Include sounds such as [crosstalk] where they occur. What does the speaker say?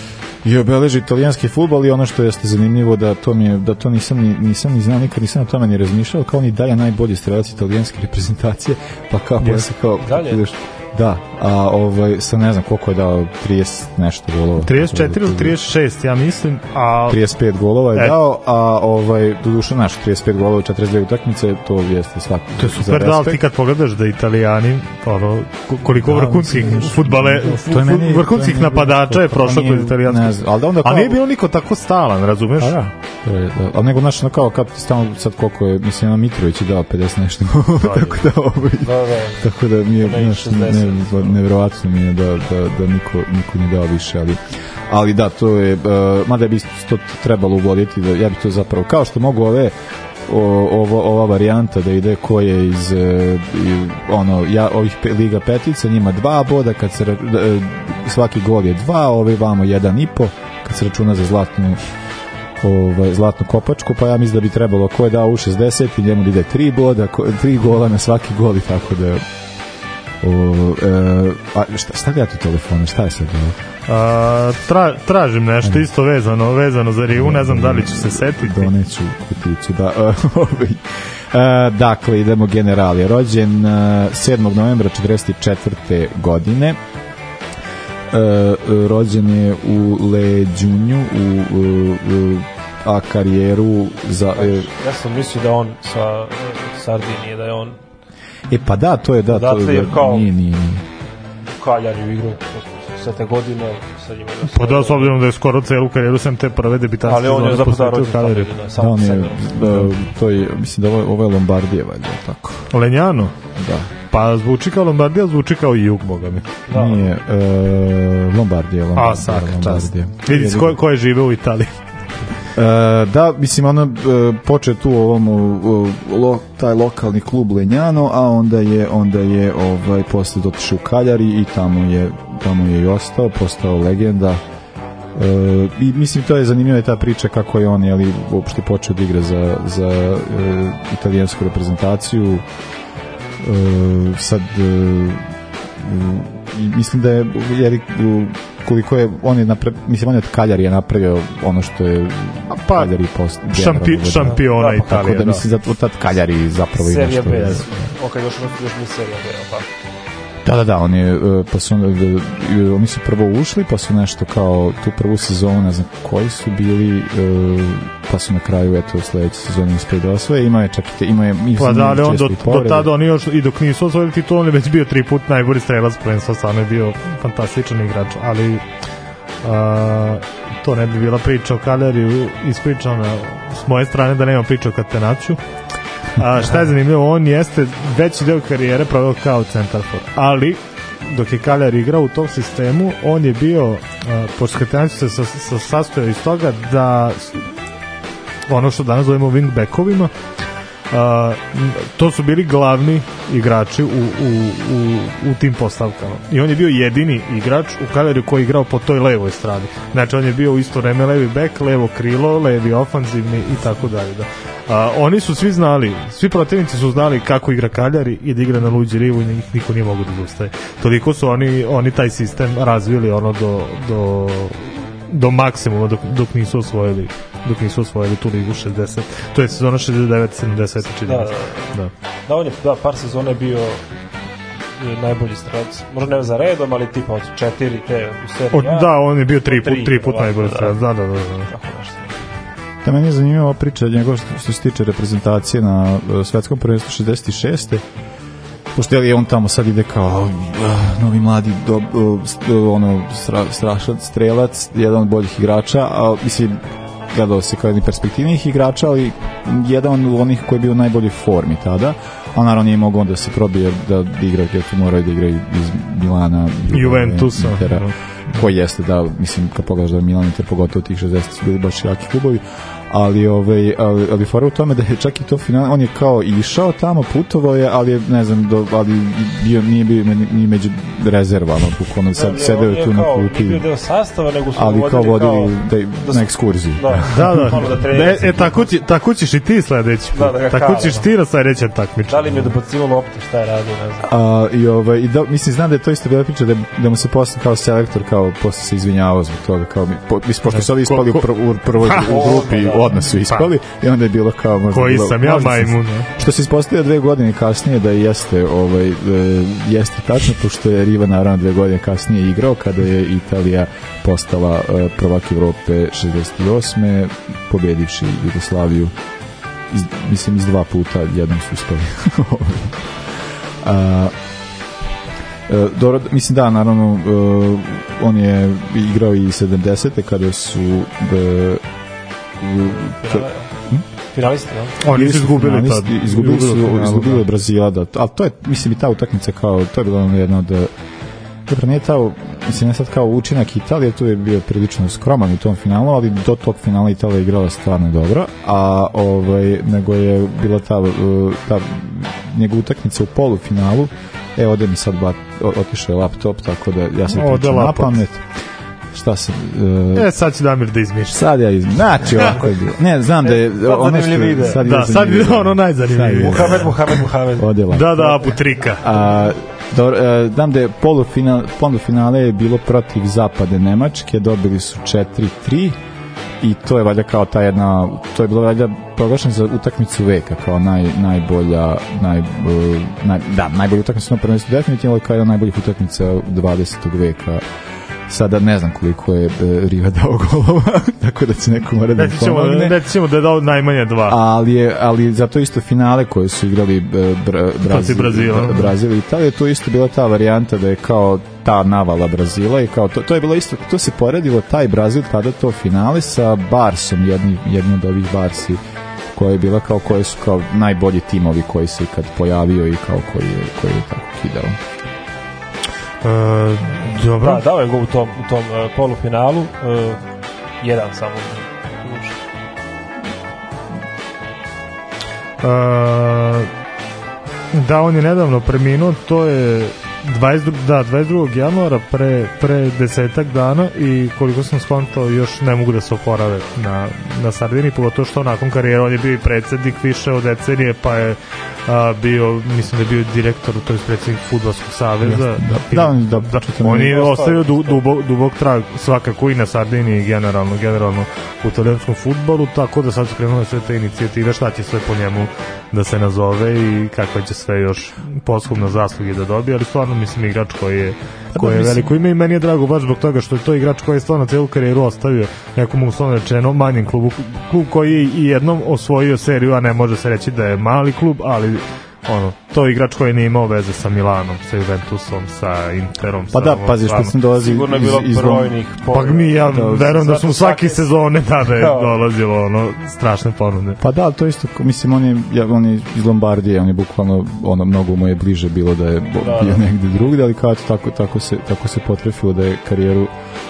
je obeleži italijanski futbol i ono što jeste zanimljivo da to mi je, da to nisam ni, nisam ni znao nikad nisam o tome ni razmišljao kao ni daje najbolji strelac italijanske reprezentacije pa kao Jeste. posle kao Dalje? Da a ovaj sa ne znam koliko je dao 30 nešto golova 34 ili 36, ja mislim, a 35 golova je E. dao, a ovaj doduše naš 35 golova u 42 utakmice, to jeste svako. To je super da, ali ti kad pogledaš da italijani, ono, ko- koliko Da, vrhunskih mislim, futbale, to je meni- vrhunskih to je napadača je to- to prošlo kroz italijansko. ne znam, ali da onda kao- nije bilo niko tako stalan, razumeš? Pa da, je, da. Ali nego, znaš, kao kad stalno sad koliko je, mislim, Mitrović je dao 50 nešto, tako da, ovaj, Da, da. tako da mi je, znaš, 60. ne, nevjerovatno mi je da, da, da niko, niko nije dao više, ali ali da, to je, uh, mada bi to trebalo uvoditi, da ja bi to zapravo, kao što mogu ove o, ovo, ova varijanta da ide ko je iz e, ono ja ovih pe, liga petica njima dva boda kad se e, svaki gol je dva ovaj vamo jedan i po kad se računa za zlatnu ovaj, zlatnu kopačku, pa ja mislim da bi trebalo ko je dao u 60 i njemu da ide tri boda, ko, tri gola na svaki gol i tako da o, e, a šta, šta gledate u telefonu, šta je sad ovo? A, tra, tražim nešto isto vezano, vezano za Rivu, ne znam da li ću se setiti. Doneću kutiću, da. [laughs] ovaj. E, dakle, idemo generali. Rođen e, 7. novembra 44. godine. E, rođen je u Leđunju, u, u, u a karijeru za... E, Ja sam mislio da on sa e, Sardinije, da je on e pa da, to je da, to Odatle je, je kao- nije, nije, nije. u Kaljariju igru sve te godine sa njima. Pa da, s obzirom da je skoro celu karijeru sem te prve debitanske Ali on je zapravo rođen tamo, da, Da, on je, da, to je, mislim da ovo, je- ovo je Lombardije, valjda, tako. Lenjano? Da. Pa zvuči kao Lombardija, zvuči kao i jug, boga mi. Da. Nije, e, Lombardije, Lombardije. A, svaka čast. Vidi ko, ko je žive u Italiji. E, da, mislim, ono, e, počeo tu ovom, lo, taj lokalni klub Lenjano, a onda je, onda je, ovaj, posle dotišao u Kaljari i tamo je, tamo je i ostao, postao legenda. E, I mislim, to je zanimljiva je ta priča kako je on, jeli, uopšte počeo da igra za, za e, italijansku reprezentaciju. E, sad, e, i mislim da je jer u- koliko je on je napra, mislim on je od Kaljari je napravio ono što je Pa, Kaljari post šampi- da. šampiona Da, pa tako Italije, da da. mislim zato tad Kaljari zapravo i Serija nešto B. veze. Ok, još, još mi serija B, tako? Da, da, da, on je, e, pa su, e, oni su prvo ušli, pa su nešto kao tu prvu sezonu, ne znam koji su bili, e, pa su na kraju, eto, u sledećoj sezoni uspeli da osvoje, ima je čak i te, ima je, Pa da, ali on do, do tada oni još i dok nisu osvojili titul, on je već bio tri put najbolji strelac prvenstva, stvarno je bio fantastičan igrač, ali a, to ne bi bila priča o Kaleriju ispričana s moje strane da nema priča o Katenaću. A, šta je zanimljivo, on jeste veći deo karijere proveo kao centarfor, ali dok je Kaljar igrao u tom sistemu, on je bio, a, pošto Katenać se sa, sa, sastojao iz toga da ono što danas zovemo wingbackovima, a, to su bili glavni igrači u, u, u, u tim postavkama. I on je bio jedini igrač u Kaleriju koji je igrao po toj levoj strani. Znači on je bio u isto vreme levi bek, levo krilo, levi ofanzivni i tako dalje. Da. A, oni su svi znali, svi protivnici su znali kako igra Kaljari i da igra na luđi rivu i njih niko nije mogu da zustaje. Toliko su oni, oni taj sistem razvili ono do, do do maksimuma dok, dok nisu osvojili dok nisu osvojili tu ligu 60 to je sezona 69 70 čini Da, se. da. da. Da, on je da, par sezona je bio e, najbolji strelac. Možda ne za redom, ali tipa od četiri te u seriji da, on je bio tri put, Tri, put ovako, najbolji da. strelac. Da, da, da. da. Tako nešto. Da, meni je zanimljiva ova priča njegov što, što se tiče reprezentacije na uh, svetskom prvenstvu 66. Pošto je on tamo sad ide kao novi mladi do, ono stra, strašan strelac, jedan od boljih igrača, a mislim gledao se kao jedni perspektivnih igrača, ali jedan od onih koji je bio u najboljoj formi tada, a naravno nije mogao onda da se probije da igra, jer tu moraju da igra iz Milana, Juventusa. Intera, Da. koji jeste da, mislim, kad pogledaš da je Milan Inter, pogotovo tih 60 su bili baš jaki klubovi, ali ovaj ali, ali fora u tome da je čak i to final on je kao išao tamo putovao je ali je ne znam do, ali bio nije bio ni među rezervama bukvalno sad sedeo je tu na klupi bio deo sastava, nego su ali kao vodili da, da na ekskurziju Da, Da, da. [laughs] Da da e, tako, će, tako ćeš i ti sledeći put. Da, da tako ćeš da. ti na sledeće takmičenje. Da li mi je dobacivo lopte, šta je radio, ne znam. A, i ovaj i da mislim znam da je to isto bila priča da da mu se posle kao selektor kao posle se izvinjavao zbog toga kao mi po, mislim, pošto su ovi ispali u, prv, u prvoj grupi odmah su ispali i onda je bilo kao možda Koji bilo, sam ja majmun, što se ispostavio dve godine kasnije da jeste ovaj e, jeste tačno pošto je Riva naravno dve godine kasnije igrao kada je Italija postala e, prvak Evrope 68. pobedivši Jugoslaviju iz, mislim iz dva puta jednom su uspeli [laughs] a, E, dobro, mislim da, naravno, e, on je igrao i 70. kada su e? Finalisti, ja? Oni su izgubili tad. Izgubili su, finalu, izgubili da. od Brazila, da. Ali to je, mislim, i ta utakmica kao, to je bilo ono jedno od Dobro, nije ta, mislim, ne sad kao učinak Italije, tu je bio prilično skroman u tom finalu, ali do tog finala Italija je igrala stvarno dobro, a ovaj, nego je bila ta, uh, ta njegova utakmica u polufinalu, e, ode mi sad bat, otišao je laptop, tako da ja sam Ode pričam na laptop. pamet. Šta se... Uh, E, sad će Damir da izmišlja. Sad ja izmišljam. Znači, [laughs] ovako je bilo. Ne, znam da je... ono što, ide. sad Da, sad je ono najzanimljivije. Muhamed, Muhamed, Muhamed. Laptop. Da, da, Abu Trika. A, dobro, e, znam da je polufinal, polufinale je bilo protiv zapade Nemačke, dobili su 4-3 i to je valjda kao ta jedna, to je bilo valjda proglašeno za utakmicu veka, kao naj, najbolja, naj, e, naj, da, najbolja utakmica na prvenstvu definitivno, ali kao jedna najboljih utakmica 20. veka sada ne znam koliko je e, Riva [laughs] dao golova, tako da će neko mora da mi pomogne ćemo da je dao najmanje dva. ali je ali zato isto finale koje su igrali e, Bra, Brazil, Brazila. Brazil i Italija, to isto bila ta varijanta da je kao ta navala Brazila i kao to, to je bilo isto, to se poredilo taj Brazil tada to finale sa Barsom, jedni, jedni od ovih Barsi koja je bila kao koje su kao najbolji timovi koji se ikad pojavio i kao koji je, koji je tako kidao. E, dobro. Da, dao je go u tom, u tom uh, polufinalu. Uh, jedan samo. E, da, on je nedavno preminuo, to je 22, da, 22. januara pre, pre desetak dana i koliko sam skontao još ne mogu da se oporave na, na Sardini, pogotovo što nakon karijera on je bio i predsednik više od decenije, pa je a, bio, mislim da je bio direktor, to je predsednik Futbolskog saveza. Jeste, da. Da, da, da, čitam on je Ostao ostavio je. du, dubok, dubok trag svakako i na Sardini i generalno, generalno u italijanskom futbolu, tako da sad su krenule sve te inicijative, šta će sve po njemu da se nazove i kakve će sve još poslovne zasluge da dobije, ali stvarno mislim igrač koji je koji je veliko. Ime i meni je drago baš zbog toga što je to igrač koji je stvarno celu karijeru ostavio nekom uslovno rečeno manjem klubu, klub koji je i jednom osvojio seriju, a ne može se reći da je mali klub, ali ono, to je igrač koji nije imao veze sa Milanom, sa Juventusom, sa Interom. Pa sa da, pazi što sam dolazi Sigurno je iz, bilo iz, brojnih Pa mi ja Da, verujem da smo svake svake- sezone tada je Da. dolazilo ono strašne ponude. Pa da, to isto, mislim, on je, ja, on je iz Lombardije, on je bukvalno, ono, mnogo mu je bliže bilo da je Da, bio da. negde drugde, ali kao tako, tako, se, tako se potrefilo da je karijeru